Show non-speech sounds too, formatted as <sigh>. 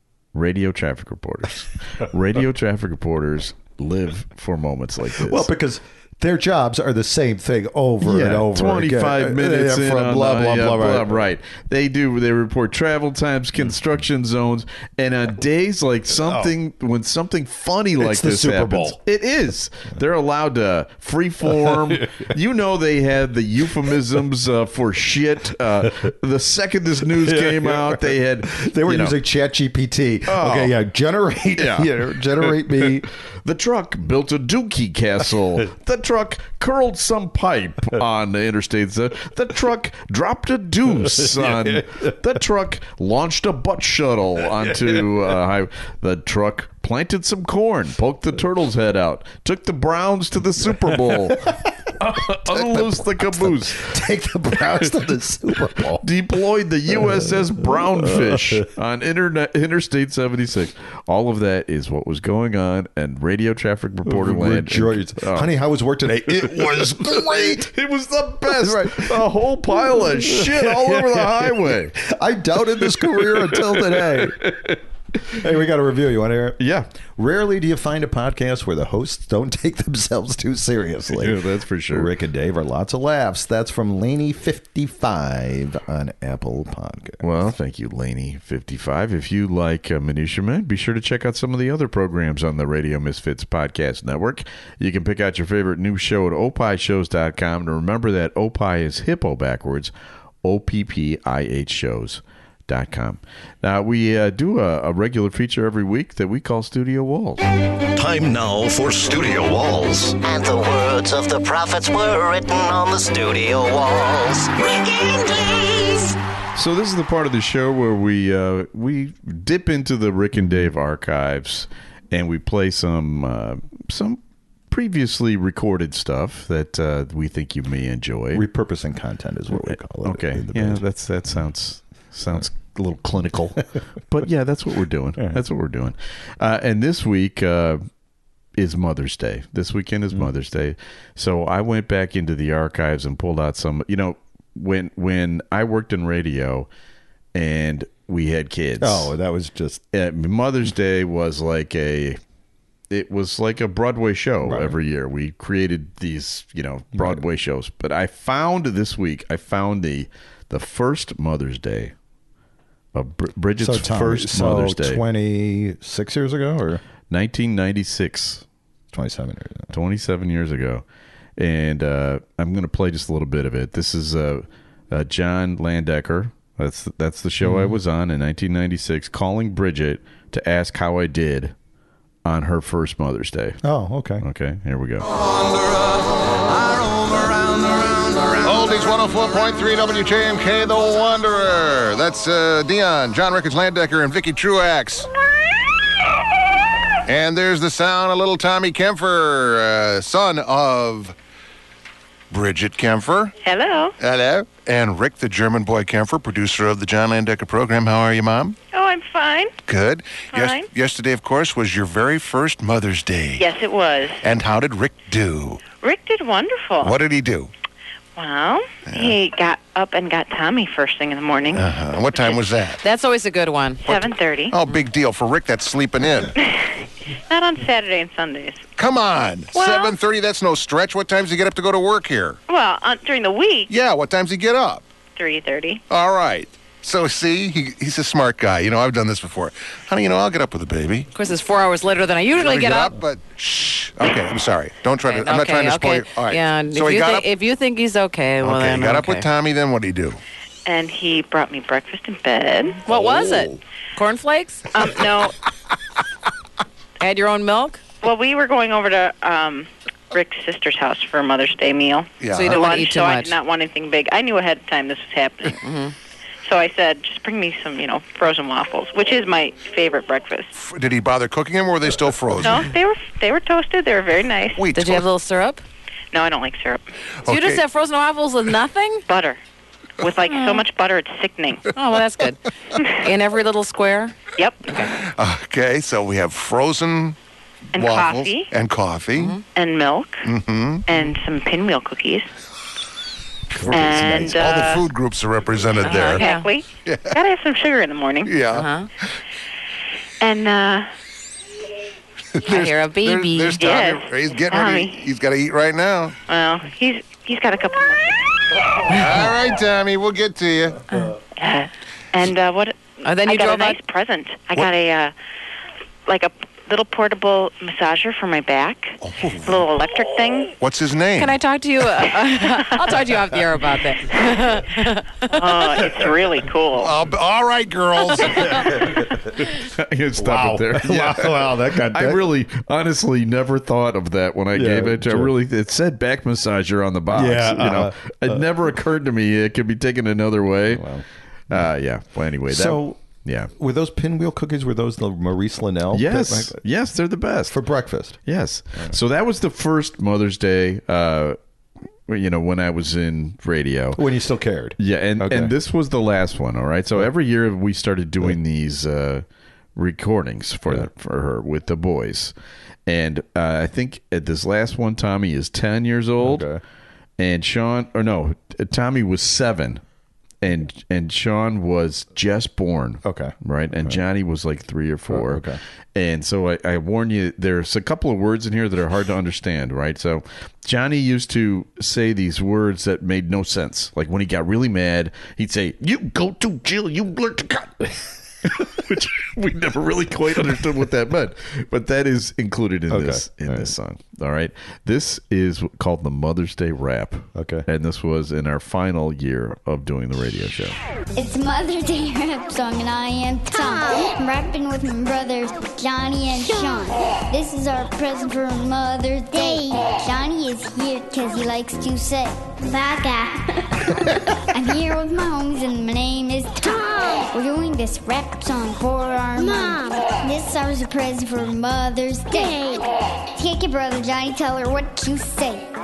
Radio <laughs> traffic reporters. Radio traffic reporters live for moments like this. well because. Their jobs are the same thing over and over. again. 25 Uh, minutes yeah, in from on blah, the- blah, yeah, blah, Hmm. blah, Right. They do. They report travel times, construction zones, and on days like something when something funny like Oh. the this Super happens, Bowl. it is. They're allowed to free form. <laughs> you know they had the euphemisms uh, for shit. Uh, the second <laughs> this news came out, they had They were you know, Oh. using ChatGPT. Okay, yeah, generate, <laughs> Yeah. yeah. generate <laughs> me The truck built a dookie <laughs> castle. the truck curled some pipe on the interstate. The, the truck dropped a <laughs> deuce on. the truck launched a butt shuttle onto. Uh, high, the truck <laughs> planted some corn, poked the turtle's head out, took the Browns to the Super Bowl. Unloose the caboose. Take the Browns to the Super Bowl. <laughs> Deployed the USS <laughs> Brownfish on internet, Interstate 76. All of that is what was going on, and radio traffic reporter land. Rejoice. Oh. Honey, how was work today? It was great. <laughs> It was the best. <laughs> Right. A whole pile of shit all <laughs> over the highway. I doubted this career until today. Hey, we got a review. You want to hear it? Yeah. Rarely do you find a podcast where the hosts don't <laughs> take themselves too seriously. Yeah, that's for sure. Rick and Dave are lots of laughs. That's from Laney55 on Apple Podcast. Well, thank you, Laney55. If you like uh, Minutia Man, be sure to check out some of the other programs on the Radio Misfits Podcast Network. You can pick out your favorite new show at opishows.com. And remember that opi is hippo backwards, O P P I H shows.com. Now, we uh, do a, a regular feature every week that we call Studio Walls. Time now for Studio Walls. And the words of the prophets were written on the studio walls. Weekend days. So this is the part of the show where we uh, we dip into the Rick and Dave archives and we play some uh, some previously recorded stuff that uh, we think you may enjoy. Repurposing content is what we call it. okay, in the yeah, biz. that's that sounds sounds a little clinical, <laughs> but yeah, that's what we're doing. That's what we're doing. Uh, and this week. Uh, is Mother's Day. This weekend is Mother's Day. So I went back into the archives and pulled out some, you know, when when I worked in radio and we had kids. <laughs> Oh, that was just uh, Mother's Day was like a it was like a Broadway show every year. We created these, you know, Broadway shows. But I found this week I found the the first Mother's Day of Br- Bridget's so Tom, first so Mother's Day, 26 years ago or 1996, 27 years ago. 27 years ago. And uh, I'm going to play just a little bit of it. This is uh, uh, John Landecker. That's that's the show Mm-hmm. I was on in 1996 calling Bridget to ask how I did on her first Mother's Day. Oh, okay. Okay, here we go. <laughs> Oldies 104.3 WJMK The Wanderer. That's uh, Dion, John Rickards Landecker, and Vicky Truax. And there's the sound of little Tommy Kempfer, uh, son of Bridget Kempfer. Hello. Hello. And Rick, the German boy Kempfer, producer of the John Landecker program. How are you, Mom? Oh, I'm fine. Good. Fine. yesterday, of course, was your very first Mother's Day. Yes, it was. And how did Rick do? Rick did wonderful. What did he do? Well, he got up and got Tommy first thing in the morning, Uh, what time was that? That's always a good one. seven thirty. Oh, big deal for Rick. That's sleeping in. Not on Saturday and Sundays. Come on, Well- seven thirty. That's no stretch. What time's he get up to go to work here? Well, on, during the week, Yeah, what time's he get up? three thirty. All right. So see, he, he's a smart guy. You know, I've done this before. Honey, you know, I'll get up with the baby. Of course, it's four hours later than I usually get up. but shh. Okay, I'm sorry. Don't try to. I'm not Okay, trying to spoil. okay. you. All right. Yeah, and So if, he you got thi- up. if you think he's okay, well okay, then he got up with okay. Tommy. Then what would he do? And he brought me breakfast in bed. What was Oh. it? Cornflakes? Um, <laughs> no, Add your own milk? well, we were going over to um, Rick's sister's house for a Mother's Day meal. Yeah. So you The don't want to lunch, eat too so I much. Mm-hmm. did not want anything big. I knew ahead of time this was happening. So I said, just bring me some, you know, frozen waffles, which is my favorite breakfast. F- Did he bother cooking them, or were they still frozen? No, they were they were toasted. They were very nice. Wait. Did you have a little syrup? No, I don't like syrup. So you just Okay. have frozen waffles with nothing? Butter. With like so much butter, it's sickening. Oh, well, <laughs> that's good. In every little square? Yep. okay, so we have frozen And waffles coffee and coffee. Mm-hmm. and milk and some pinwheel cookies. and All the uh, food groups are represented there. uh-huh. okay. Uh-huh. exactly. Gotta have some sugar in the morning. Yeah. And uh, I hear a There- baby. there's Tommy. Yes. He's getting ready. Tommy. He's got to eat right now. well, he's he's got a couple. More. All right, Tommy, we'll get to you. And uh, what? Oh, then I you got a drove out- nice present. I got a uh, like a little portable massager for my back. Oh. A little electric thing. What's his name? Can I talk to you? uh, <laughs> I'll talk to you off the air about that. <laughs> Oh, it's really cool. Uh, b- all right, girls. You Stop it there. <laughs> Yeah. wow, that got I really, honestly, never thought of that when I gave it. I sure. really, it said back massager on the box. Yeah, you uh, know, it never occurred to me it could be taken another way. Uh, yeah. Well, anyway, that, So- yeah, Were those pinwheel cookies? Were those the Maurice Linnell? yes, that- yes, they're the best. for breakfast. yes. So that was the first Mother's Day uh, you know, when I was in radio. When you still cared. Yeah, and Okay. and this was the last one. All right, so every year we started doing these uh, recordings for for her with the boys, and uh, I think at this last one, Tommy is ten years old, Okay. and Sean or no, Tommy was seven, and and Sean was just born. Okay. right, and Johnny was like three or four. Oh, okay. and so I, I warn you, there's a couple of words in here that are hard to understand. Right, so Johnny used to say these words that made no sense. Like when he got really mad, he'd say, "You go to jail, you learn to cut." <laughs> Which we never really quite understood what that meant, but that is included in Okay. this in All right. this song. All right, this is called the Mother's Day rap. Okay. and this was in our final year of doing the radio show. It's Mother Day rap <laughs> song, and I am Tom. I'm rapping with my brothers, Johnny and Sean. This is our present for Mother's Day. Johnny is here because he likes to say, Baga. I'm here with my homies, and my name is Tom. We're doing this rap song for our mom. This is our present for Mother's Day. Take your brother, Johnny, tell her what you say.